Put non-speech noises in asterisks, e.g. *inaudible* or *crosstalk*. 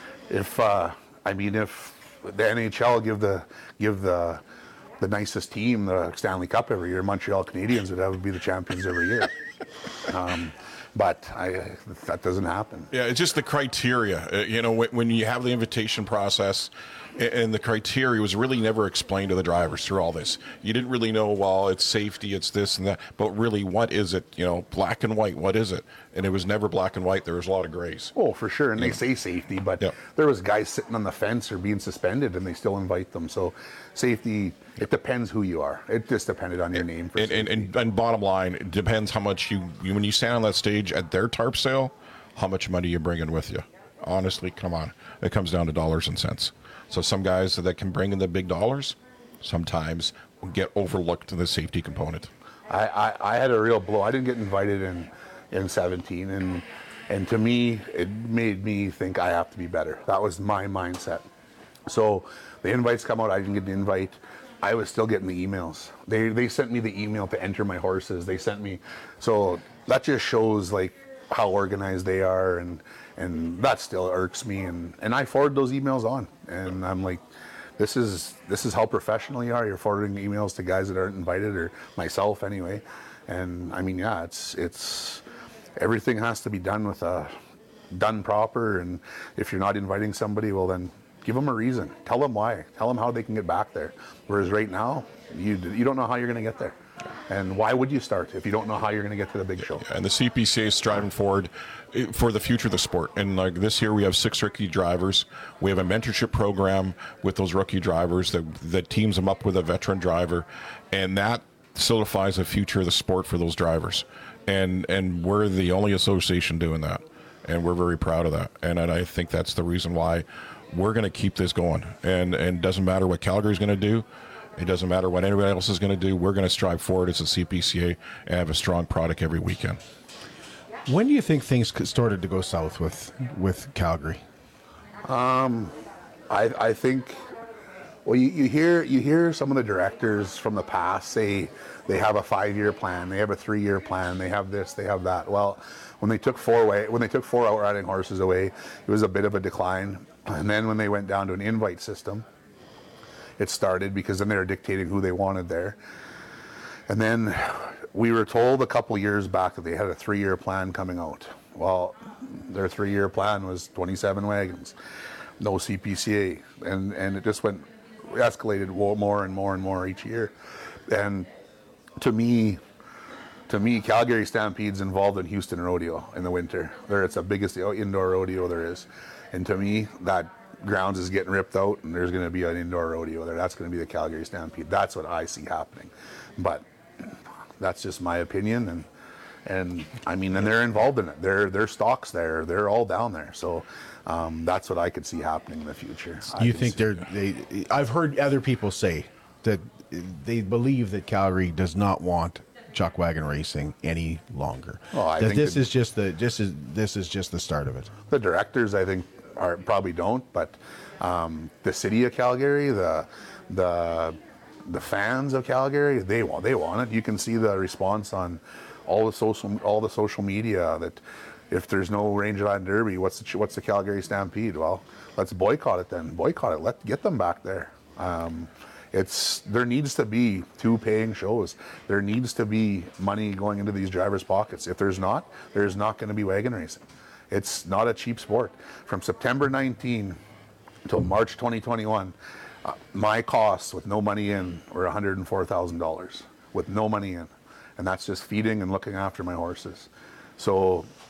if uh, I mean if the NHL give the give the the nicest team the Stanley Cup every year, Montreal Canadiens would have to be the champions every year. *laughs* um, but I, that doesn't happen. Yeah, it's just the criteria. Uh, you know, when, when you have the invitation process, a- and the criteria was really never explained to the drivers through all this. You didn't really know, well, it's safety, it's this and that, but really, what is it? You know, black and white, what is it? And it was never black and white. There was a lot of grays. Oh, for sure. And they say safety, but Yeah. there was guys sitting on the fence or being suspended, and they still invite them. So safety, it depends who you are. It just depended on your name. For And, and, and, and bottom line, it depends how much you, you, when you stand on that stage at their tarp sale, how much money you bringing with you. Honestly, come on. It comes down to dollars and cents. So some guys that can bring in the big dollars sometimes get overlooked in the safety component. I, I, I had a real blow. I didn't get invited in in 17, and And to me, it made me think I have to be better. That was my mindset. So the invites come out. I didn't get the invite. I was still getting the emails. They they sent me the email to enter my horses. They sent me. So that just shows like how organized they are, and and that still irks me. And and I forward those emails on, and I'm like, this is this is how professional you are. You're forwarding emails to guys that aren't invited, or myself anyway. And I mean, yeah, it's it's everything has to be done with a done proper. And if you're not inviting somebody, well then give them a reason. Tell them why. Tell them how they can get back there. Whereas right now, you you don't know how you're going to get there. And why would you start if you don't know how you're going to get to the big show? and the CPCA is striving forward eh, for the future of the sport. And like this year, we have six rookie drivers. We have a mentorship program with those rookie drivers that that teams them up with a veteran driver, and that solidifies the future of the sport for those drivers. And and we're the only association doing that, and we're very proud of that. And, and I think that's the reason why we're going to keep this going. And and doesn't matter what Calgary's going to do. It doesn't matter what anybody else is going to do. We're going to strive forward as a CPCA and have a strong product every weekend. When do you think things started to go south with with Calgary? Um, I, I think well you, you hear you hear some of the directors from the past say they have a five year plan, they have a three year plan, they have this, they have that. Well, when they took four away when they took four outriding horses away, it was a bit of a decline. And then when they went down to an invite system, it started because then they were dictating who they wanted there. And then we were told a couple years back that they had a three year plan coming out. Well, their three year plan was 27 wagons, no CPCA. And, and it just went, escalated more and more and more each year. And to me, to me, Calgary Stampede's involved in Houston Rodeo in the winter. There, it's the biggest indoor rodeo there is, and to me, that grounds is getting ripped out, and there's going to be an indoor rodeo there. That's going to be the Calgary Stampede. That's what I see happening, but that's just my opinion, and and I mean, and they're involved in it. Their their stocks there, they're all down there. So um, that's what I could see happening in the future. I you think they're they? I've heard other people say that they believe that Calgary does not want chuck wagon racing any longer. I that think this that- is just the this is this is just the start of it. The directors, I think, are probably don't, but um, the city of Calgary, the the the fans of Calgary, they want they want it. You can see the response on all the social all the social media that if there's no Rangeland Derby, what's the what's the Calgary Stampede? Well, let's boycott it then. Boycott it. Let get them back there. Um, it's there needs to be two paying shows. There needs to be money going into these drivers' pockets. If there's not, there's not going to be wagon racing. It's not a cheap sport. From September 19 until March 2021, uh, my costs with no money in were $104,000 with no money in, and that's just feeding and looking after my horses. So,